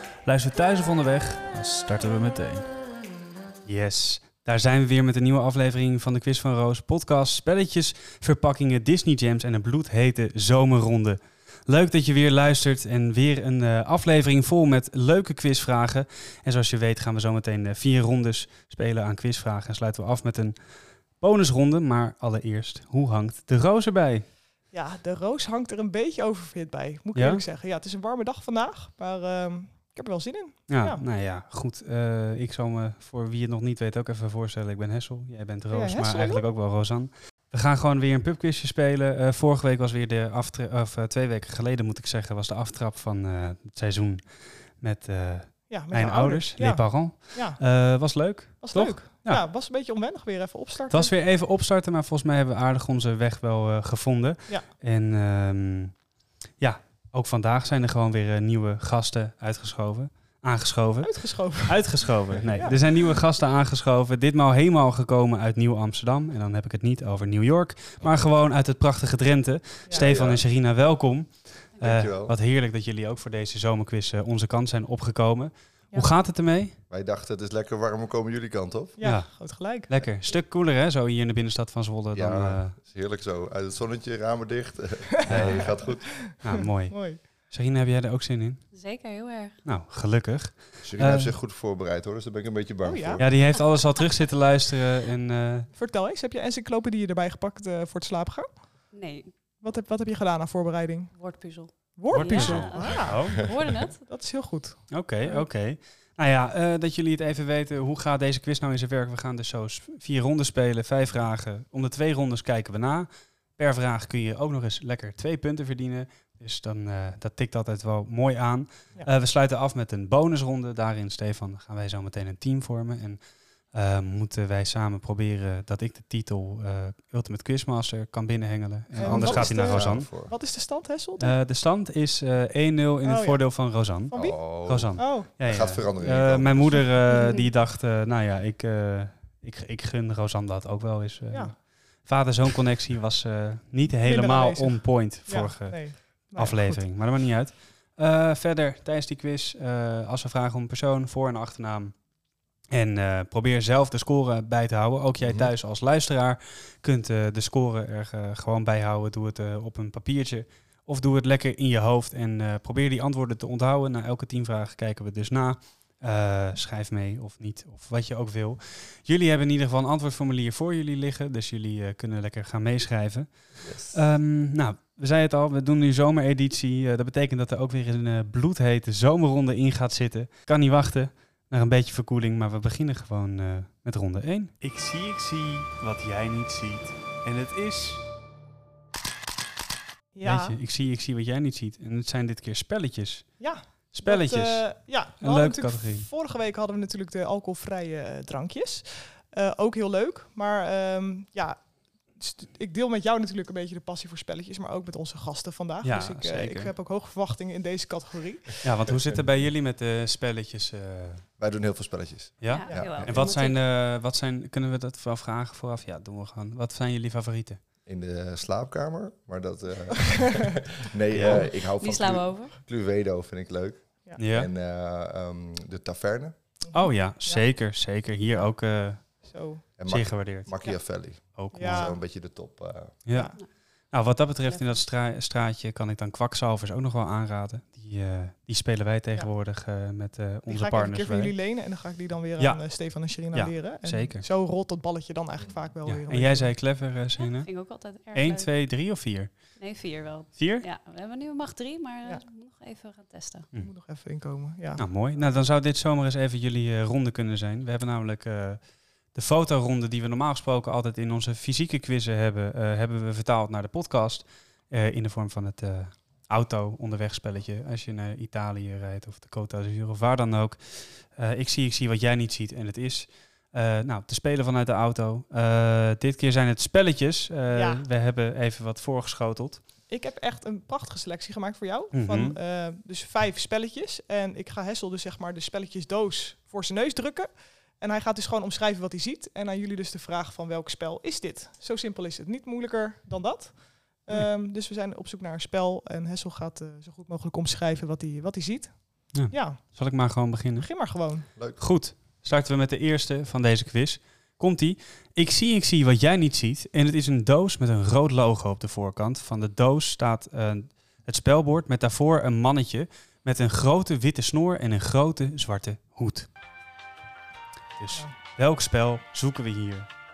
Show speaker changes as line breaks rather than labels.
Luister thuis of onderweg, dan starten we meteen. Yes, daar zijn we weer met een nieuwe aflevering van de Quiz van Roos podcast. Spelletjes, verpakkingen, Disney Jams en een bloedhete zomerronde. Leuk dat je weer luistert en weer een eh, aflevering vol met leuke quizvragen. En zoals je weet gaan we zometeen eh, vier rondes spelen aan quizvragen. En sluiten we af met een bonusronde. Maar allereerst, hoe hangt de roos erbij?
Ja, de roos hangt er een beetje overfit bij, moet ik
Ja?
eerlijk zeggen. Ja, het is een warme dag vandaag, maar ehm, ik heb er wel zin in.
Ja,
Ja.
nou ja, goed. Eh, ik zal me voor wie het nog niet weet ook even voorstellen. Ik ben Hessel, jij bent
jij
Roos, maar
Hessel
eigenlijk ook wel Rosanne. We gaan gewoon weer een pubquizje spelen. Eh, vorige week was weer de aftrap, of eh, twee weken geleden moet ik zeggen, was de aftrap van eh, het seizoen met, eh,
Ja, met
mijn
haar
ouders,
Ja,
les parents.
ja,
Eh, was leuk.
was
toch?
leuk.
Ja.
Ja. was een beetje onwennig weer even
Het
opstarten.
was weer even opstarten, maar volgens mij hebben we aardig onze weg wel eh, gevonden.
Ja.
En ehm, ja, ook vandaag zijn er gewoon weer eh, nieuwe gasten uitgeschoven. Aangeschoven.
uitgeschoven.
Uitgeschoven. Nee,
Ja.
er zijn nieuwe gasten aangeschoven. Ditmaal helemaal gekomen uit Nieuw Amsterdam. En dan heb ik het niet over New York, maar gewoon uit het prachtige Drenthe. Stefan
ja.
en Serena, welkom. Eh,
Dankjewel.
wat heerlijk dat jullie ook voor deze zomerquiz eh, onze kant zijn opgekomen.
Ja.
Hoe gaat het ermee?
Wij dachten, het is lekker warm, we komen jullie kant op.
Ja,
Ja.
groot gelijk.
Lekker. Stuk cooler hè, zo hier in de binnenstad van Zwolle
Ja.
dan... eh,
Het is heerlijk zo, uit het zonnetje, ramen dicht.
Ja.
nee, gaat goed.
eh, nou, mooi.
Mooi.
Sarine, heb jij er ook zin in?
Zeker, heel erg.
Nou, gelukkig.
Serena
Eh.
heeft zich goed voorbereid hoor, dus daar ben ik een beetje bang
Oh, ja?
voor.
Ja, die heeft alles al terug zitten luisteren. En, eh,
Vertel eens, heb je encyclopedieën erbij gepakt eh, voor het slapen gaan?
Nee,
Wat heb, wat heb je gedaan aan voorbereiding?
woordpuzzel.
Woordpuzzel.
Ja.
Ah,
Nou.
oh, oké,
We Hoorden het?
dat is heel goed.
oké. Nou ja, eh, dat jullie het even weten. Hoe gaat deze quiz nou in zijn werk? We gaan dus zo s- vier ronden spelen, vijf vragen. Om de twee rondes kijken we na. Per vraag kun je ook nog eens lekker twee punten verdienen. Dus dan, eh, dat tikt altijd wel mooi aan.
Ja.
Eh, we sluiten af met een bonusronde. Daarin, Stefan, gaan wij zo meteen een team vormen. En eh, moeten wij samen proberen dat ik de titel eh, Ultimate Quizmaster kan binnenhengelen. En
En
anders
wat
gaat
is
hij naar
de-
Rosanne.
Voor.
Wat is de stand, Hessel?
Eh, de stand is eh, 1-0 in
Oh,
het
ja.
voordeel van Rosanne.
Van wie?
Oh.
Rosanne.
Oh,
Ja,
Dat
ja.
gaat veranderen.
Eh,
Rico.
mijn moeder eh, die dacht, eh, nou ja, ik, eh, ik, ik gun Rosanne dat ook wel eens. eh.
ja.
Vader-zoon connectie was eh, niet helemaal
aanwezig.
on point
Ja,
vorige
nee. Nou ja,
aflevering, maar dat maakt niet uit. Eh, verder, tijdens die quiz, eh, als we vragen om een persoon, voor- en achternaam. En eh, probeer zelf de score bij te houden. Ook jij
Mhm.
thuis als luisteraar kunt eh, de score er eh, gewoon bij houden. Doe het eh, op een papiertje of doe het lekker in je hoofd. En eh, probeer die antwoorden te onthouden. Na elke tien vragen kijken we dus na. Eh, schrijf mee of niet, of wat je ook wil. Jullie hebben in ieder geval een antwoordformulier voor jullie liggen. Dus jullie eh, kunnen lekker gaan meeschrijven.
Yes.
Ehm, nou, we zeiden het al, we doen nu zomereditie. Eh, dat betekent dat er ook weer een eh, bloedhete zomerronde in gaat zitten. Kan niet wachten naar een beetje verkoeling, maar we beginnen gewoon eh, met ronde 1. Ik zie, ik zie wat jij niet ziet. En het is...
Ja,
Weet je, ik zie, ik zie wat jij niet ziet. En het zijn dit keer spelletjes.
ja.
Spelletjes.
Dat, eh, ja, we
Een
hadden
leuke
natuurlijk-
categorie.
Vorige week hadden we natuurlijk de alcoholvrije eh, drankjes. Eh, ook heel leuk. Maar ehm, ja, st- ik deel met jou natuurlijk een beetje de passie voor spelletjes, maar ook met onze gasten vandaag.
Ja,
dus ik, eh,
zeker.
ik heb ook hoge verwachtingen in deze categorie.
Ja, want hoe zit het bij jullie met de spelletjes? eh,
Wij doen heel veel spelletjes.
ja?
Ja.
heel erg.
En wat zijn,
Omdat
eh, wat zijn, kunnen we dat wel vragen vooraf? Ja, doen we gewoon. Wat zijn jullie favorieten?
In de slaapkamer, maar dat... eh, nee,
Ja.
eh, ik hou
ik-
van
Die slaan we
Clu-
over.
Cluedo, vind ik leuk.
Ja.
Ja.
En eh, ehm, de taverne
Oh ja, zeker, zeker. Hier ook eh
Zo.
en
zeer
Mach-
gewaardeerd.
Machiavelli.
Ook
Ja.
Zo een beetje de top. eh.
Ja.
Ja.
Nou, wat dat betreft in dat stra- straatje kan ik dan kwakzalvers ook nog wel aanraden. Die, eh, die spelen wij tegenwoordig eh, met eh,
Die ga
onze
ik even een
partners.
keer van
bij.
jullie lenen en dan ga ik die dan weer
Ja.
aan eh, Stefan en Sherina
Ja,
leren. En
zeker.
Zo rolt dat balletje dan eigenlijk vaak wel
Ja.
weer.
En jij zei clever, eh Sine.
Vind ik ook altijd erg
1,
leuk.
2, 3 of 4?
Nee, vier wel.
4?
Ja, we hebben nu mag drie, maar eh,
Ja.
we moeten nog even gaan testen.
Ik moet nog even inkomen. Ja.
Nou, mooi. Nou, dan zou dit zomaar eens even jullie eh, ronde kunnen zijn. We hebben namelijk eh, de fotoronde die we normaal gesproken altijd in onze fysieke quizzen hebben, eh, hebben we vertaald naar de podcast. eh, in de vorm van het eh, auto-onderwegspelletje. Als je naar Italië rijdt of de Côte d'Azur of waar dan ook. Eh, ik zie, ik zie wat jij niet ziet en het is... eh, nou, te spelen vanuit de auto. Eh, dit keer zijn het spelletjes. Eh,
Ja.
We hebben even wat voorgeschoteld.
Ik heb echt een prachtige selectie gemaakt voor jou.
Mhm.
Van eh, dus vijf spelletjes. En ik ga Hessel dus zeg maar de spelletjesdoos voor zijn neus drukken. En hij gaat dus gewoon omschrijven wat hij ziet. En aan jullie dus de vraag van welk spel is dit? Zo simpel is het. Niet moeilijker dan dat.
Nee.
Ehm, dus we zijn op zoek naar een spel. En Hessel gaat eh, zo goed mogelijk omschrijven wat hij, wat hij ziet.
Ja.
ja,
Zal ik maar gewoon beginnen?
begin maar gewoon.
Leuk.
Goed, starten we met de eerste van deze quiz. Komt-ie. Ik zie, ik zie wat jij niet ziet. En het is een doos met een rood logo op de voorkant. Van de doos staat eh, het spelbord met daarvoor een mannetje met een grote witte snor en een grote zwarte hoed. Dus
Ja.
welk spel zoeken we hier?